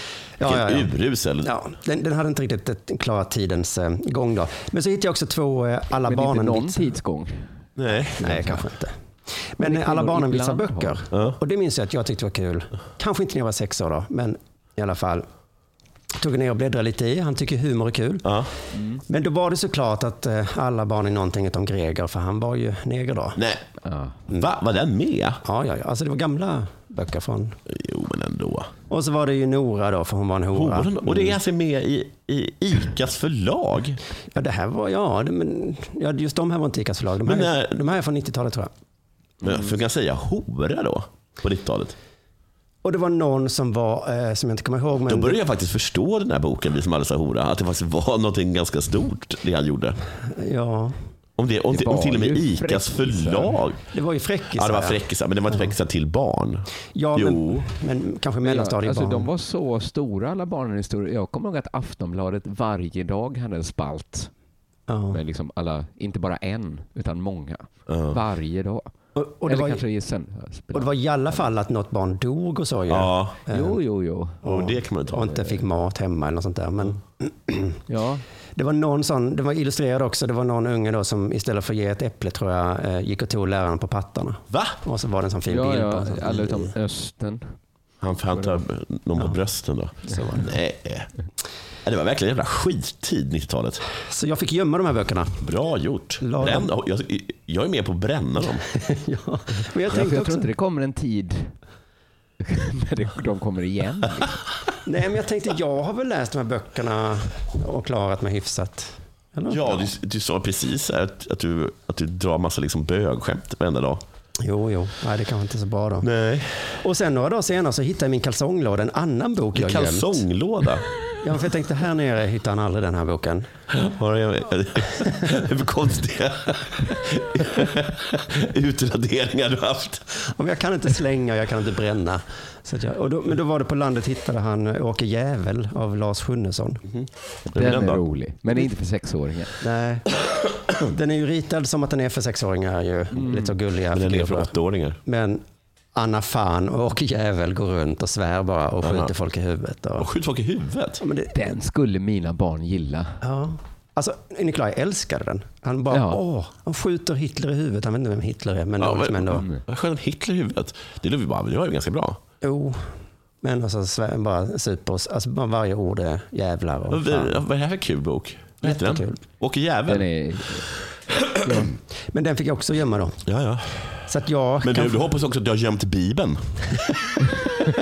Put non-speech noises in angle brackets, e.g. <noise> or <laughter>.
Vilken ja, ja. urusel. Ja, den, den hade inte riktigt eh, klarat tidens eh, gång då. Men så hittade jag också två eh, Alla Men inte barnen någon tidsgång? Nej. Nej, kanske inte. Men det eh, kan Alla nog barnen visar ibland böcker. Och det minns jag att jag tyckte var kul. Kanske inte när jag var sex år då, men i alla fall. Tog ner och bläddrade lite i. Han tycker humor är kul. Men då var det såklart att eh, alla barn i någonting om Greger, för han var ju neger då. Nej. Va? Var den med? Ja, ja, ja. Alltså det var gamla böcker från... Jo, men ändå. Och så var det ju Nora då, för hon var en hora. Horan, och det är alltså med i, i ICAs förlag? Mm. Ja, det här var, ja, det, men, ja just de här var inte ICAs förlag. De här, Men de här är från 90-talet tror jag. Men för kan säga hora då? På 90-talet? Och det var någon som var, eh, som jag inte kommer ihåg. Men Då började jag faktiskt förstå den här boken, Vi som aldrig sa hora, att det faktiskt var någonting ganska stort det han gjorde. Ja. Om, det, om, Det det om var till och med ju ICAs fräckisar. förlag. Det var ju fräckisar, Ja, det var ja. fräckisar, men det var inte fräckisar till barn. Ja, men- jo. men kanske alltså, mellanstadiebarn. De var så stora alla barnen i historien. Jag kommer ihåg att Aftonbladet varje dag hade en spalt. Med liksom alla, inte bara en, utan många. Varje dag. och det Eller var ju- kanske det är sen. Och det var i alla fall att något barn dog och så ju. Ja. Jo, jo, jo. Och det kan man ta. Och inte fick mat hemma eller något sånt där. Men ja. Det var någon sån, det var illustrerad också, det var någon unge då som istället för att ge ett äpple tror jag eh, gick och tog läraren på pattarna. Va? Och så var det en sån fin ja, bild på ja, en sån- alla utom östen. Han, han tar någon på brösten då. Nej. Ja, Det var verkligen en jävla skittid, 90-talet. Så Alltså, jag fick gömma de här böckerna. Bra gjort. La dem. Bränna, jag, jag är med på att bränna dem. ja, men Ja, jag för jag tänkte tror också... inte det kommer en tid <laughs> när det- de kommer <laughs> igen. Nej, men jag tänkte jag har väl läst de här böckerna och klarat mig hyfsat. Eller? Ja, du, du sa precis här att, att, du, att du drar massa liksom bögskämt varenda dag. Jo, jo. Nej, det kanske inte är så bra då. Nej. Och sen några dagar senare så hittade jag i min kalsonglåda en annan bok jag gömt. Kalsonglåda. Ja, för jag tänkte här nere hittar han aldrig den här boken. Har jag, <laughs> hur konstiga utraderingar du har haft. Ja, men Jag kan inte slänga och jag kan inte bränna. Så att jag, och då, men då var det på landet hittade han eh, Åke Jävel av Lars Sjunnesson. Mhm. Den är rolig, men inte för sexåringar. Nej. Den är ju ritad som att den är för sexåringar ju. Lite så gulliga Mm. Men den är för figurer. åttaåringar. Men Anna Fan och <laughs> Åke Jävel går runt och svär bara och skjuter folk i huvudet. Och... Och skjut folk i huvudet? Ja, men det, Den skulle mina barn gilla. ja. Alltså, Nikolaj älskade den. Han bara, Ja. åh, han skjuter Hitler i huvudet. Han vet inte vem Hitler är, men det var liksom ändå... Jag sköt en Hitler i huvudet. Det låter ju bara, det var ju ganska bra. Jo, men alltså svär- bara super. Alltså bara varje ord är jävlar och Vad fan. vad är det här för kul bok? Vad heter den? Jättekul. Åke Jävel? Men den fick jag också gömma då. Ja, ja. Så att jag Men kan du, du hoppas också att du har gömt Bibeln?